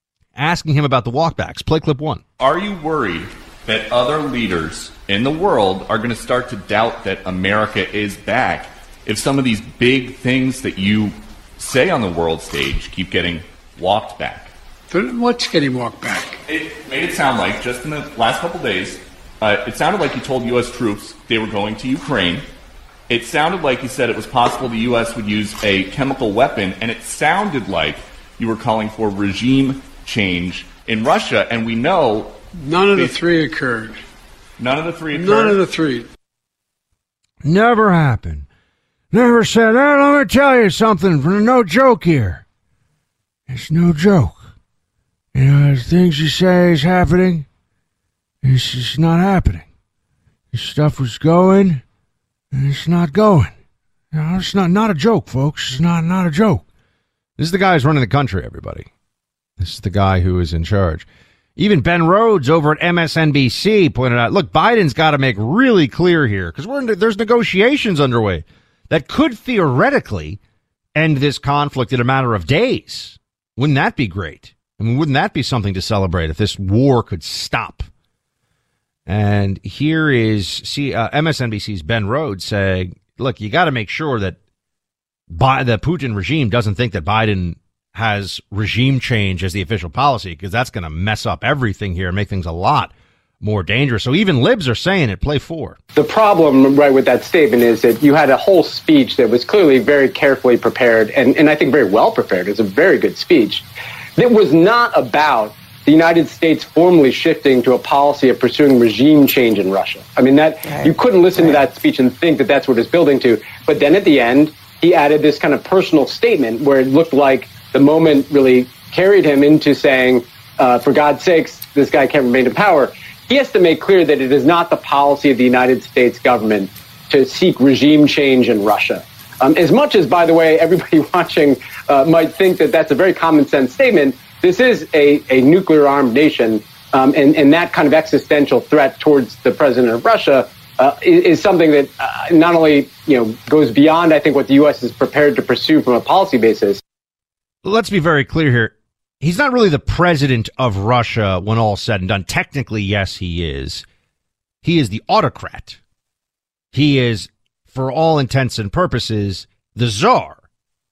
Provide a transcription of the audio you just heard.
asking him about the walkbacks. Play clip one. Are you worried that other leaders in the world are going to start to doubt that America is back if some of these big things that you say on the world stage keep getting walked back? What's getting walked back? It made it sound like, just in the last couple days, uh, it sounded like you told U.S. troops they were going to Ukraine it sounded like you said it was possible the U.S. would use a chemical weapon, and it sounded like you were calling for regime change in Russia. And we know none of the three occurred. None of the three occurred. None of the three. Never happened. Never said, hey, let me tell you something. No joke here. It's no joke. You know, the things you say is happening. It's just not happening. This stuff was going it's not going. It's not not a joke, folks. It's not not a joke. This is the guy who's running the country, everybody. This is the guy who is in charge. Even Ben Rhodes over at MSNBC pointed out, look, Biden's got to make really clear here because we're in, there's negotiations underway that could theoretically end this conflict in a matter of days. Wouldn't that be great? I mean, wouldn't that be something to celebrate if this war could stop? And here is see uh, MSNBC's Ben Rhodes saying, "Look, you got to make sure that by the Putin regime doesn't think that Biden has regime change as the official policy because that's going to mess up everything here and make things a lot more dangerous. So even libs are saying it. Play four. The problem, right, with that statement is that you had a whole speech that was clearly very carefully prepared and, and I think very well prepared. It's a very good speech. That was not about the United States formally shifting to a policy of pursuing regime change in Russia. I mean, that right. you couldn't listen right. to that speech and think that that's what it's building to. But then at the end, he added this kind of personal statement where it looked like the moment really carried him into saying, uh, for God's sakes, this guy can't remain in power. He has to make clear that it is not the policy of the United States government to seek regime change in Russia. Um, as much as, by the way, everybody watching uh, might think that that's a very common sense statement, this is a, a nuclear armed nation. Um, and, and that kind of existential threat towards the president of Russia uh, is, is, something that uh, not only you know goes beyond, I think, what the U.S. is prepared to pursue from a policy basis. Let's be very clear here. He's not really the president of Russia when all said and done. Technically, yes, he is. He is the autocrat. He is, for all intents and purposes, the czar.